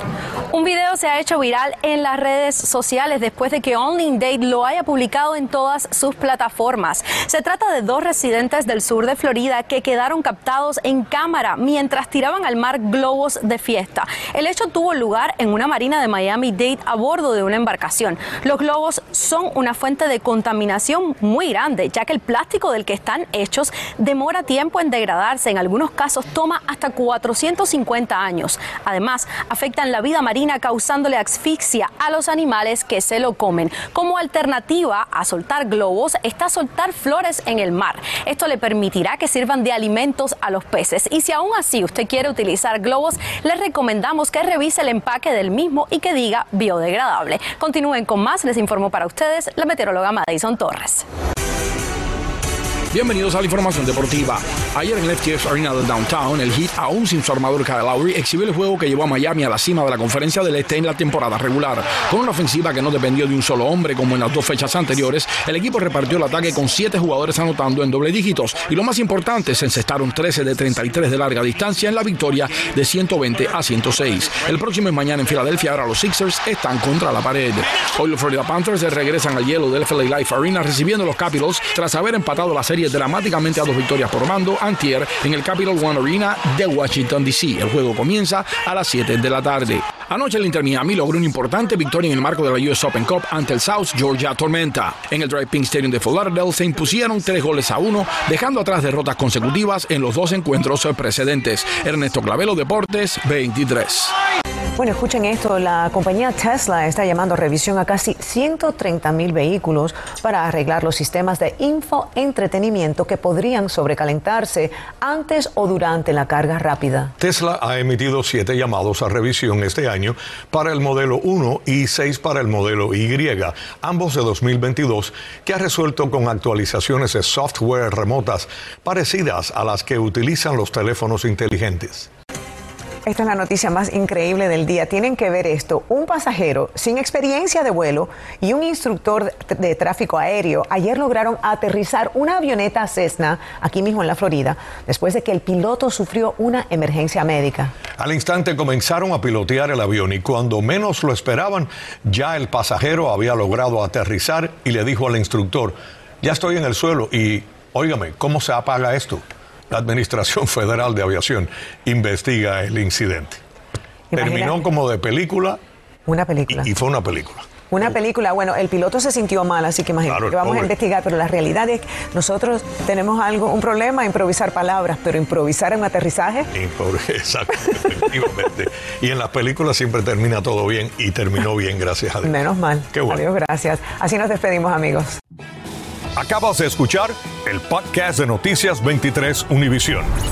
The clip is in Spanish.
Se ha hecho viral en las redes sociales después de que Only Date lo haya publicado en todas sus plataformas. Se trata de dos residentes del sur de Florida que quedaron captados en cámara mientras tiraban al mar globos de fiesta. El hecho tuvo lugar en una marina de Miami Dade a bordo de una embarcación. Los globos son una fuente de contaminación muy grande, ya que el plástico del que están hechos demora tiempo en degradarse. En algunos casos toma hasta 450 años. Además, afectan la vida marina causándole asfixia a los animales que se lo comen. Como alternativa a soltar globos está soltar flores en el mar. Esto le permitirá que sirvan de alimentos a los peces. Y si aún así usted quiere utilizar globos, les recomendamos que revise el empaque del mismo y que diga biodegradable. Continúen con más, les informo para ustedes la meteoróloga Madison Torres. Bienvenidos a la información deportiva. Ayer en el FTX Arena de Downtown, el Heat, aún sin su armador Kyle Lowry, exhibió el juego que llevó a Miami a la cima de la conferencia del Este en la temporada regular. Con una ofensiva que no dependió de un solo hombre como en las dos fechas anteriores, el equipo repartió el ataque con siete jugadores anotando en doble dígitos. Y lo más importante, se encestaron 13 de 33 de larga distancia en la victoria de 120 a 106. El próximo es mañana en Filadelfia, ahora los Sixers están contra la pared. Hoy los Florida Panthers regresan al hielo del FLA Life Arena recibiendo los Capitals tras haber empatado la serie dramáticamente a dos victorias por mando antier en el Capital One Arena de Washington, D.C. El juego comienza a las 7 de la tarde. Anoche el Inter Miami logró una importante victoria en el marco de la US Open Cup ante el South Georgia Tormenta. En el Drive Pink Stadium de Fort Lauderdale se impusieron tres goles a uno, dejando atrás derrotas consecutivas en los dos encuentros precedentes. Ernesto Clavelo, Deportes 23. Bueno, escuchen esto, la compañía Tesla está llamando a revisión a casi 130 mil vehículos para arreglar los sistemas de infoentretenimiento que podrían sobrecalentarse antes o durante la carga rápida. Tesla ha emitido siete llamados a revisión este año para el modelo 1 y seis para el modelo Y, ambos de 2022, que ha resuelto con actualizaciones de software remotas parecidas a las que utilizan los teléfonos inteligentes. Esta es la noticia más increíble del día. Tienen que ver esto. Un pasajero sin experiencia de vuelo y un instructor de tráfico aéreo ayer lograron aterrizar una avioneta Cessna aquí mismo en la Florida después de que el piloto sufrió una emergencia médica. Al instante comenzaron a pilotear el avión y cuando menos lo esperaban, ya el pasajero había logrado aterrizar y le dijo al instructor, ya estoy en el suelo y, óigame, ¿cómo se apaga esto? La Administración Federal de Aviación investiga el incidente. Terminó como de película. Una película. Y, fue una película. Una película, bueno, el piloto se sintió mal, así que imagínate que vamos a investigar, pero la realidad es que nosotros tenemos algo, un problema, improvisar palabras, pero improvisar en aterrizaje. Exacto, efectivamente. y en las películas siempre termina todo bien y terminó bien, gracias a Dios. Menos mal. Qué bueno. Adiós, gracias. Así nos despedimos, amigos. Acabas de escuchar el podcast de Noticias 23 Univisión.